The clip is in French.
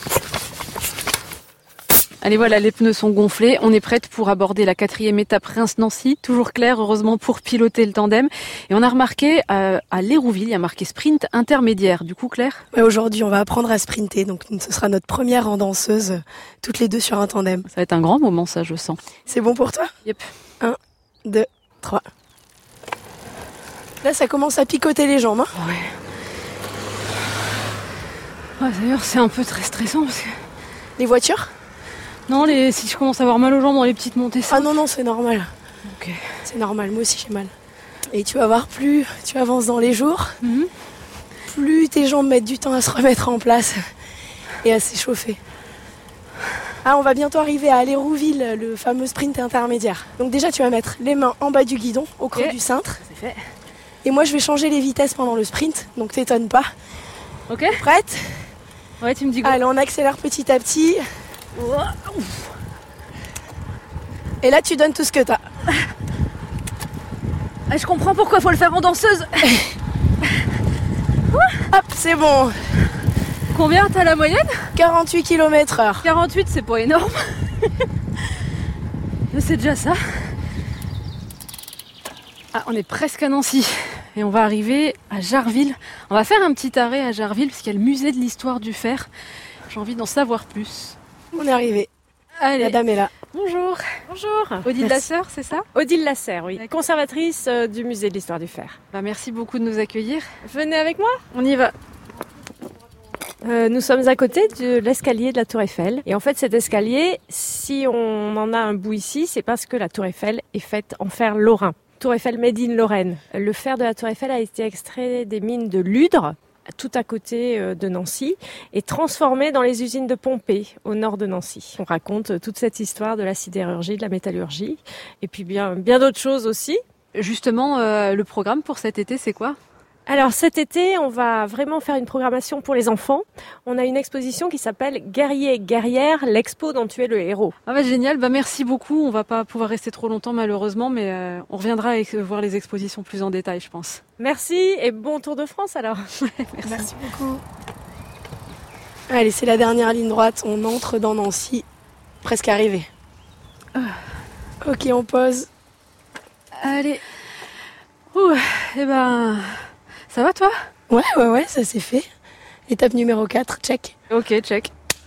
Allez voilà, les pneus sont gonflés. On est prête pour aborder la quatrième étape Reims-Nancy. Toujours clair, heureusement, pour piloter le tandem. Et on a remarqué euh, à Lérouville, il y a marqué sprint intermédiaire. Du coup, Claire Mais Aujourd'hui, on va apprendre à sprinter. Donc, ce sera notre première rendanseuse, toutes les deux sur un tandem. Ça va être un grand moment, ça, je sens. C'est bon pour toi Yep. 1, 2, 3. Là, ça commence à picoter les jambes. hein. Ouais, Ah, D'ailleurs, c'est un peu très stressant parce que... les voitures Non, les... si je commence à avoir mal aux jambes dans les petites montées, ça... Ah non, non, c'est normal. Ok. C'est normal. Moi aussi, j'ai mal. Et tu vas voir, plus tu avances dans les jours, Mhm. plus tes jambes mettent du temps à se remettre en place et à s'échauffer. Ah, on va bientôt arriver à Lérouville, le fameux sprint intermédiaire. Donc déjà, tu vas mettre les mains en bas du guidon, au creux Ok. du cintre. C'est fait. Et moi, je vais changer les vitesses pendant le sprint, donc t'étonne pas. Ok Prête Ouais, tu me dis go. Allez, on accélère petit à petit. Et là, tu donnes tout ce que t'as. Ah, je comprends pourquoi faut le faire en danseuse. Hop, c'est bon. Combien t'as la moyenne 48 km heure. 48, c'est pas énorme. Mais c'est déjà ça. Ah, on est presque à Nancy. Et on va arriver à Jarville. On va faire un petit arrêt à Jarville parce qu'il y a le musée de l'histoire du fer. J'ai envie d'en savoir plus. On est arrivé. Allez, La dame est là. bonjour. Bonjour. Odile Merci. Lasseur, c'est ça Odile Lasserre, oui, D'accord. conservatrice euh, du musée de l'histoire du fer. bah, Merci beaucoup de nous accueillir. Venez avec moi, on y va. Euh, nous sommes à côté de l'escalier de la Tour Eiffel. Et en fait, cet escalier, si on en a un bout ici, c'est parce que la Tour Eiffel est faite en fer lorrain. Tour Eiffel made in Lorraine. Le fer de la Tour Eiffel a été extrait des mines de Ludre, tout à côté euh, de Nancy, et transformé dans les usines de Pompée, au nord de Nancy. On raconte euh, toute cette histoire de la sidérurgie, de la métallurgie, et puis bien, bien d'autres choses aussi. Justement, euh, le programme pour cet été, c'est quoi Alors cet été, on va vraiment faire une programmation pour les enfants. On a une exposition qui s'appelle Guerrier, guerrière, l'expo dont tu es le héros. Ah bah génial, bah merci beaucoup. On va pas pouvoir rester trop longtemps malheureusement, mais euh, on reviendra ex- voir les expositions plus en détail, je pense. Merci et bon tour de France alors. Merci beaucoup. Allez, c'est la dernière ligne droite. On entre dans Nancy. Presque arrivé. Ah. Ok, on pose. Allez. Ouh, eh ben, ça va toi Ouais, ouais, ouais, ça c'est fait. Étape numéro 4, check. Ok, check.